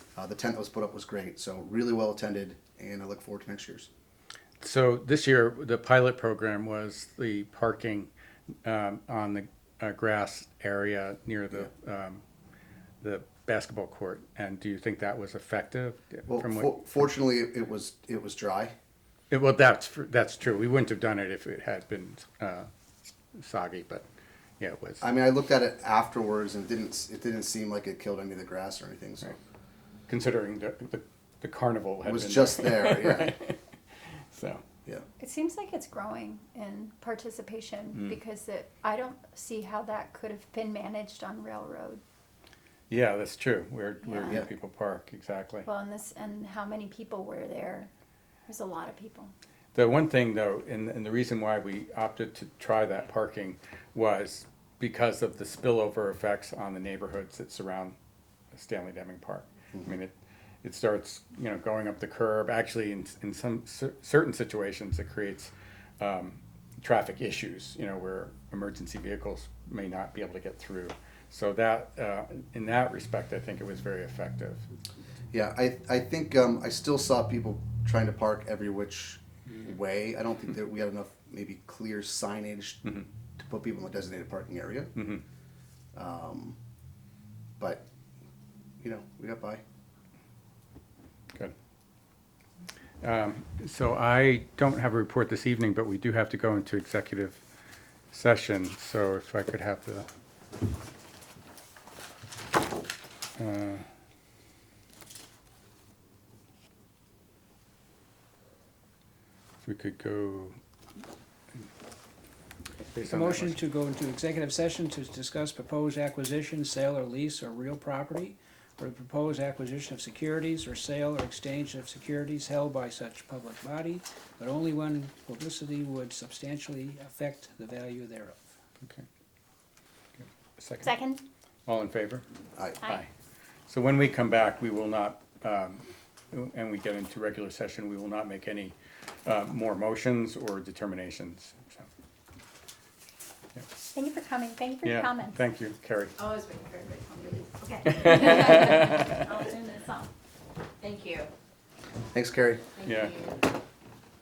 uh, the tent that was put up was great. So really well attended, and I look forward to next year's. So this year, the pilot program was the parking um, on the uh, grass area near the um, the basketball court. And do you think that was effective? Well, from what, for- fortunately, it it was it was dry. it- well, that's fr- that's true. We wouldn't have done it if it had been uh, soggy, but yeah, it was. I mean, I looked at it afterwards, and it didn't it didn't seem like it killed any of the grass or anything. So considering the, the the carnival had it was been just there. Yeah, so. yeah. It seems like it's growing in participation Hmm. because it, I don't see how that could have been managed on railroad. Yeah, that's true. Where where Yeah. people park exactly. Well, and this and how many people were there? There's a lot of people. The one thing though, and, and the reason why we opted to try that parking was because of the spillover effects on the neighborhoods that surround Stanley Deming Park. I mean, it, it starts, you know, going up the curb, actually in, in some cer- certain situations, it creates, um, traffic issues, you know, where emergency vehicles may not be able to get through. So that, uh, in that respect, I think it was very effective. Yeah, I, I think um, I still saw people trying to park every which way. I don't think that we had enough maybe clear signage to put people in the designated parking area. Um, but you know, we got by. Good. Um, So I don't have a report this evening, but we do have to go into executive session, so if I could have the. uh, If we could go. based A on that motion to go into executive session to discuss proposed acquisition, sale or lease or real property, or the proposed acquisition of securities or sale or exchange of securities held by such public body, but only when publicity would substantially affect the value thereof. Okay. Good. Second, Second? all in favor? I, Aye. So when we come back, we will not, um, and we get into regular session, we will not make any uh, more motions or determinations. so. Thank you for coming. Thank you for your Yeah, comments. thank you, Carrie. I was waiting for everybody to come release. Okay. I'll turn this off. Thank you. thanks, Carrie. Thank Yeah. you.